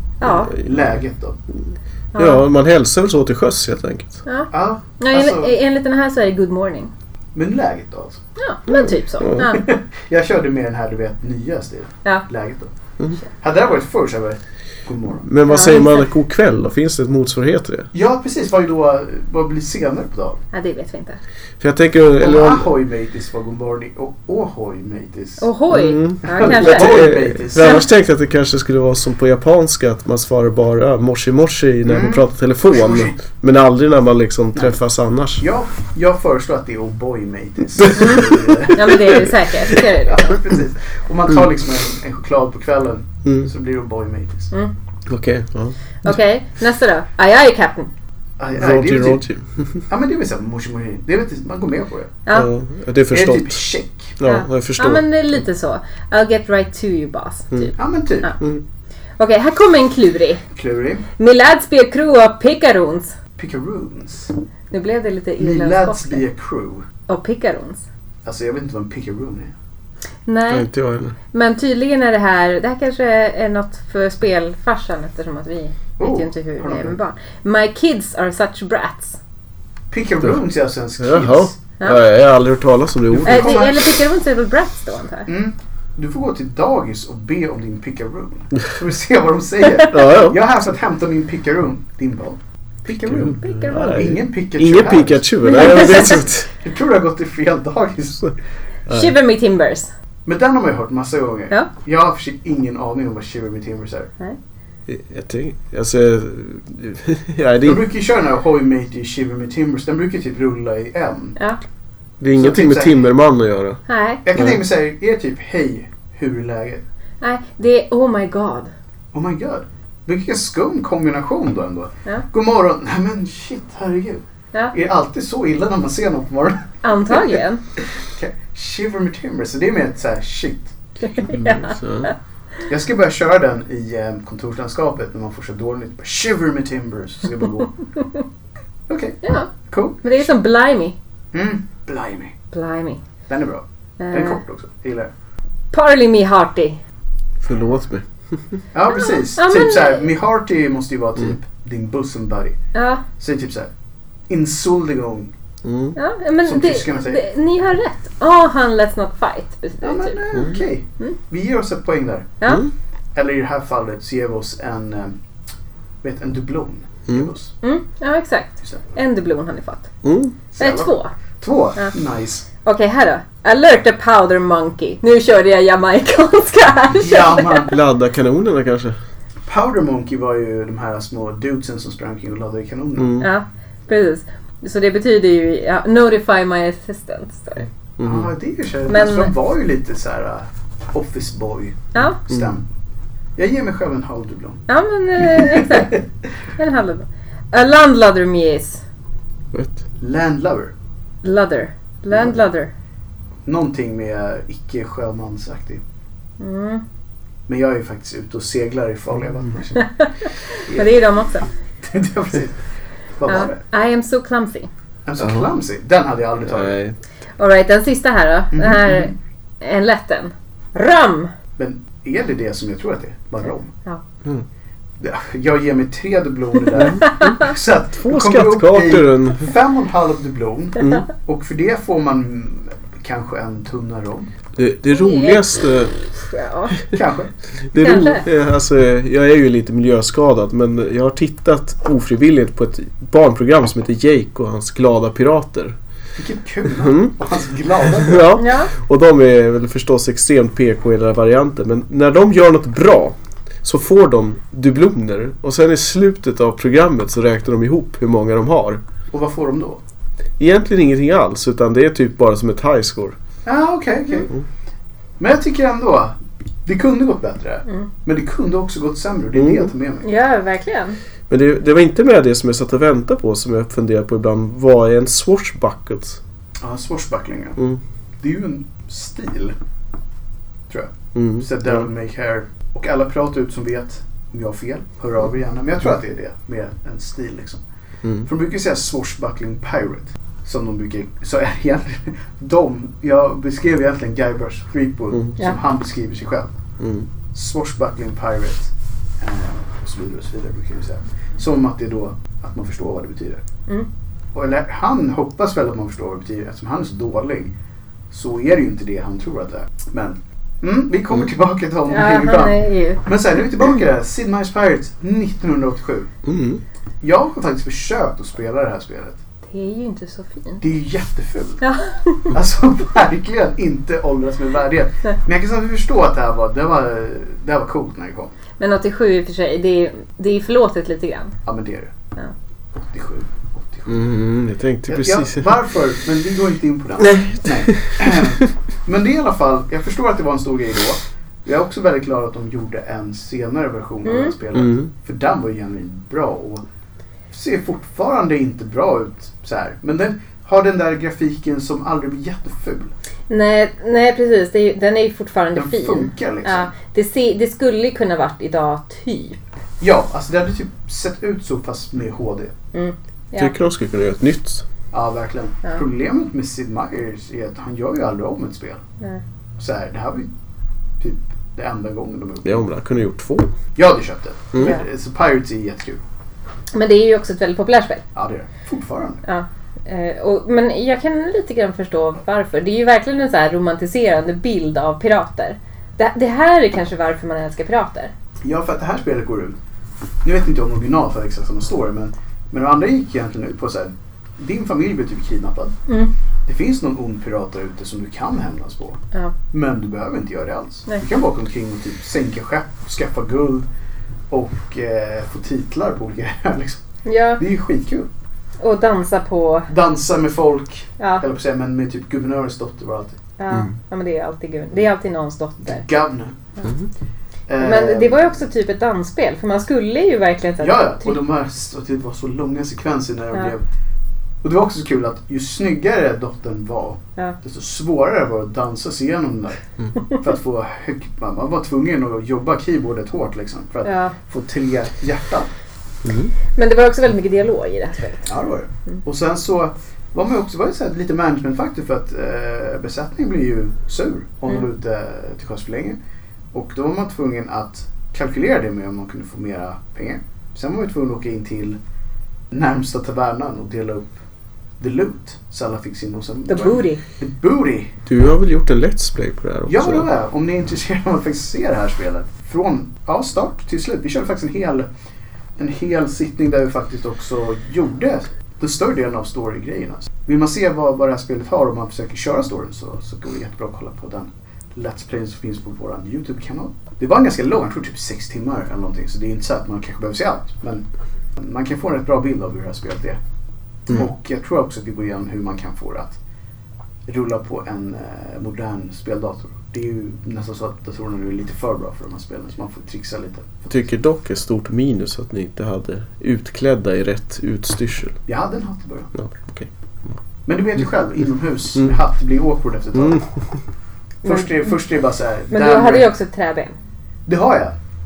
Ja. Läget då? Ja, man hälsar väl så till sjöss helt enkelt. ja. Ja, ja en, alltså, enligt den här så är det good morning. men läget då alltså. Ja, men typ så. Ja. Jag körde med den här du vet nya stilen. Ja. Läget då. Mm. Hade det här varit förr så hade jag varit god morgon. Men vad Ja, säger man exakt. god kväll då? Finns det ett motsvarighet till det? Ja precis, vad, är då, vad blir senare på dagen? ja, det vet vi inte. För jag tänker... Eller Eller om, Ahoy mateys var god morgon och Ohoj mateys. Ahoy! Mm. Ja, Jag kanske. tänker- för annars tänkte jag att det kanske skulle vara som på japanska att man svarar bara morsi morsi när Mm. man pratar telefon. Morsi. Men aldrig när man liksom träffas annars. Ja, jag föreslår att det är O'boy mateys. Ja, men det är det säkert. Det är det. ja, precis. Om man tar liksom en, en choklad på kvällen Mm. så blir det O'boy mateys. Okej. ja. Okej, nästa då. Aj, aj, captain. Aj, aj, det är Roger väl typ- Roger. Ja men det är väl såhär morsi morsi. Det är väl typ- Man går med på det. Ja. Ja, det är Är det förstått. typ check? Ja, jag förstår. Ja, men eh, lite så. I'll get right to you, boss. Typ. Mm. Ja men typ. Ja. Okej, här kommer en klurig. Klurig. Min lads be a crew of picarons. Picaroons. Nu blev det lite Milads irländsk be a crew. Och picarons. Alltså jag vet inte vad en picaroon är. Nej, Nej, inte jag heller. men tydligen är det här, det här kanske är något för spelfarsan eftersom att vi vet Oh, ju inte hur har det de är med det? barn. My kids are such brats. Picaroons är alltså en skiss. Jaha. Ja. Jag har aldrig hört talas om det ordet. Äh, det, komma. eller picarons är väl brats då antar jag? Mm. Du får gå till dagis och be om din picaroon. Så får vi se vad de säger. Ja, ja. Jag är här för att hämta min picaroon. Din vad? Picaroon. Picaroon. Nej. Ingen Pikachu Ingen här. Pikachu. Nej, jag vet inte. Jag tror du har gått till fel dagis. Nej. Shiver me timbers. Men den har man ju hört massa gånger. Ja. Jag har för sig ingen aning om vad Shiver Me Timbers är. Nej. Jag tänker, alltså... ja, det, Mm. De är- brukar ju köra den här Hoy Matey Shiver Me Timbers. Den brukar ju typ rulla i en. Ja. det är ingenting typ med Timmerman att göra. Nej. Jag Mm. kan tänka mig säga, är det typ hej, hur är läget? Nej. Det är oh my god. Oh my god. Vilken skum kombination då ändå. Ja. God morgon. Nej men shit, herregud. Ja. Är det alltid så illa när man ser någon på morgonen? Antagligen. Okej. Shiver Me Timbers. Så det är mer ett så här shit. Mm, så. Jag ska börja köra den i eh, kontorslandskapet när man får så dåligt. Bara, Shiver me timbers. Så ska jag bara gå. Okej, Ja. cool. Men det är som Blimey. Mm. Blimey. Blimey. Den är bra. Den är Eh, kort också. Jag gillar den. Parley me hearty. Förlåt mig. Ja, precis. ja, typ men- såhär, me hearty måste ju vara typ Mm. din bosom buddy. Ja. Säg typ såhär, insoldigång. Mm. ja men Som det, tyskarna säger. det, ni har rätt. Ah, han let's not fight. Ja, men Typ. eh, Mm. okej. Mm. Vi ger oss ett poäng där. Ja. Mm. Eller i det här fallet så ger vi oss en, eh, vet, en dublon. Mm. Ger vi oss. Typ Mm, ja, exakt. En dublon har ni fått. Mm. Nej, Jävlar. två. Två? Ja. Nice. Okej, här då. Alert the powder monkey. Nu körde jag jamaicanska här. Ja, man. Ladda kanonerna kanske? Powder Monkey var ju de här små dudesen som sprang omkring och laddade kanoner. Mm. Ja, precis. Så det betyder ju ja, notify my assistant. står det. Mm. Ja, det är ju så. Men- Men... De var ju lite så här uh, office boy Ja, stäm. Mm. Jag ger mig själv en halv dublon. ja men eh, exakt. En halv dublon. A landlodder mies. Vet. Landlover. Ludder. Landlodder. Någonting med icke sjömansaktig. Mm. Men jag är ju faktiskt ute och seglar i farliga Mm. vatten. känner Men det är de också. jag. Det var precis. Vad var Ja. det? I am so clumsy. I'm so Jaha. clumsy. Den hade jag aldrig tagit. Nej. Alright, den sista här då. Den här, Mhm. en lätten. Ram! Men är det det som jag tror att det är? Bara rom? Ja. Mm. Ja, Jag ger mig tre dubloner där. så att Mm. Två jag kommer upp i skattkartor. En... Fem och en halv dublon. Mm. Och för det får man mm, kanske en tunna rom. Det, det roligaste... Ja. Kanske. Det är ro, Kanske. eh, alltså, jag är ju lite miljöskadad men jag har tittat ofrivilligt på ett barnprogram som heter Jake och hans glada pirater. Vilket kul Mm. Och hans glada Ja. ja. Och de är väl förstås extremt PK i den här varianten men när de gör något bra så får de dubloner och sen i slutet av programmet så räknar de ihop hur många de har. Och vad får de då? Egentligen ingenting alls utan det är typ bara som ett high score. Ja, ah, okej, okej. Mm. Men jag tycker ändå, det kunde gått bättre. Mm. Men det kunde också gått sämre. Det är Mm. det jag tar med mig. Ja, verkligen. Men det, det var inte med det som jag satt och väntade på som jag funderar på ibland. Vad är en swashbucket? Ja, swashbuckling. ja. Mm. Det är ju en stil. Mm. Så devil make hair. Och alla pratar ut som vet. Om jag har fel, hör av er gärna. Men jag tror att det är det. Med en stil liksom. Mm. För de brukar ju säga swashbuckling pirate. Som de brukar... Så är egentligen... De... Jag beskrev egentligen Guybrush Threepwood Mm. som Ja. han beskriver sig själv. Mm. Swashbuckling Pirate eh, och så vidare och så vidare brukar vi säga. Som att det är då att man förstår vad det betyder. Mm. Och eller, han hoppas väl att man förstår vad det betyder eftersom han är så dålig. Så är det ju inte det han tror att det är. Men mm, vi kommer tillbaka till honom Ja, längre han fram. är ju... Men sen är vi tillbaka där. Sid Meier's Pirates 1987. Mm. Jag har faktiskt försökt att spela det här spelet. Det är ju inte så fint. Det är ju jättefult. Ja. Alltså verkligen inte åldras med värdighet. Men jag kan samtidigt förstå att det här var, det var, det här var coolt när det kom. Men 87 i och för sig, det är, det är förlåtet lite grann. Ja men det är det. Ja. 87. 87. Mm, jag tänkte Jag- precis. Jag, varför? Men vi går inte in på den. Nej. Men det är i alla fall, jag förstår att det var en stor grej då. Jag är också väldigt glad att de gjorde en senare version av det här Mm. spelet. Mm. För den var ju genuint bra och ser fortfarande inte bra ut så här. Men den har den där grafiken som aldrig blir jätteful. Nej, nej precis. Det är, ju- den är ju fortfarande Den fin. funkar liksom. Ja, det, ser, det skulle ju kunna varit idag, typ. Ja, alltså det hade typ sett ut så fast med HD. Mm. Ja. Tycker de skulle kunna göra ett nytt. Ja, verkligen. Ja. Problemet med Sid Meier's är att han gör ju aldrig om ett spel. Nej. Så här, det här var ju typ det enda gången de har gjort Ja, men han kunde gjort två. Jag hade köpt det. Mm. Men, Så Pirates är jättekul. Men det är ju också ett väldigt populärt spel. Ja, det är det. Fortfarande. Eh, och, men jag kan lite grann förstå varför. Det är ju verkligen en så här romantiserande bild av pirater. Det, det här är kanske varför man älskar pirater. Ja, för att det här spelet går ut. Nu vet inte jag om original för exakt samma story, men, men de andra gick egentligen ut på så här. Din familj blir typ kidnappad. Mm. Det finns någon ond pirat där ute som du kan hämnas på. Ja. Men du behöver inte göra det alls. Nej. Du kan bara gå omkring och typ sänka skepp, skaffa guld, och eh, få titlar på olika liksom. Ja, Det är ju skitkul. och dansa på... Dansa med folk, Ja, eller på att säga, men med typ guvernörens dotter var alltid. ja, Mm. ja men det är alltid gud. Det är alltid någons dotter. Governor. Mm. Eh, Men det var ju också typ ett dansspel för man skulle ju verkligen... så här- Ja, ja. Och de här, och det var så långa sekvenser när de Ja. blev... Och det var också så kul att ju snyggare dottern var, Ja. desto svårare var det att dansa sig igenom den där. mm. För att få högt... Man man var tvungen att jobba keyboardet hårt liksom. För att Ja. få tre hjärtan. Mm. Men det var också väldigt mycket dialog i det här spelet. Ja, det var det. Och sen så var man ju också var det så här, lite managementfaktor för att eh, besättningen blir ju sur om de Mm. var ute till sjöss för länge. Och då var man tvungen att kalkylera det med om man kunde få mera pengar. Sen var man ju tvungen att åka in till närmsta tavernan och dela upp the loot. Så alla fick sin... och sen- The booty. The booty! Du har väl gjort en Let's Play på det här också? Ja, det var det. Om ni är intresserade av att faktiskt se det här spelet. Från ja, start till slut. Vi körde faktiskt en hel, en hel sittning där vi faktiskt också gjorde den större delen av storygrejerna. alltså. Vill man se vad, vad det här spelet har om man försöker köra storyn så, så går det jättebra att kolla på den Let's Play som finns på vår YouTube-kanal. Det var en ganska lång, jag tror typ sex timmar eller någonting. Så det är inte så att man kanske behöver se allt. Men man kan få en rätt bra bild av hur det här spelet är. Mm. Och jag tror också att vi går igenom hur man kan få det att rulla på en eh, modern speldator. Det är ju nästan så att datorerna nu är lite för bra för de här spelen så man får trixa lite. Jag tycker dock är stort minus att ni inte hade utklädda i rätt utstyrsel. Jag hade en hatt i början. Ja, okej. Men du vet ju själv, inomhus Mm. med hatt blir awkward efter ett tag. Mm. Först, är, först är det bara så här, Men damn du hade right. ju också ett träben. Det har jag!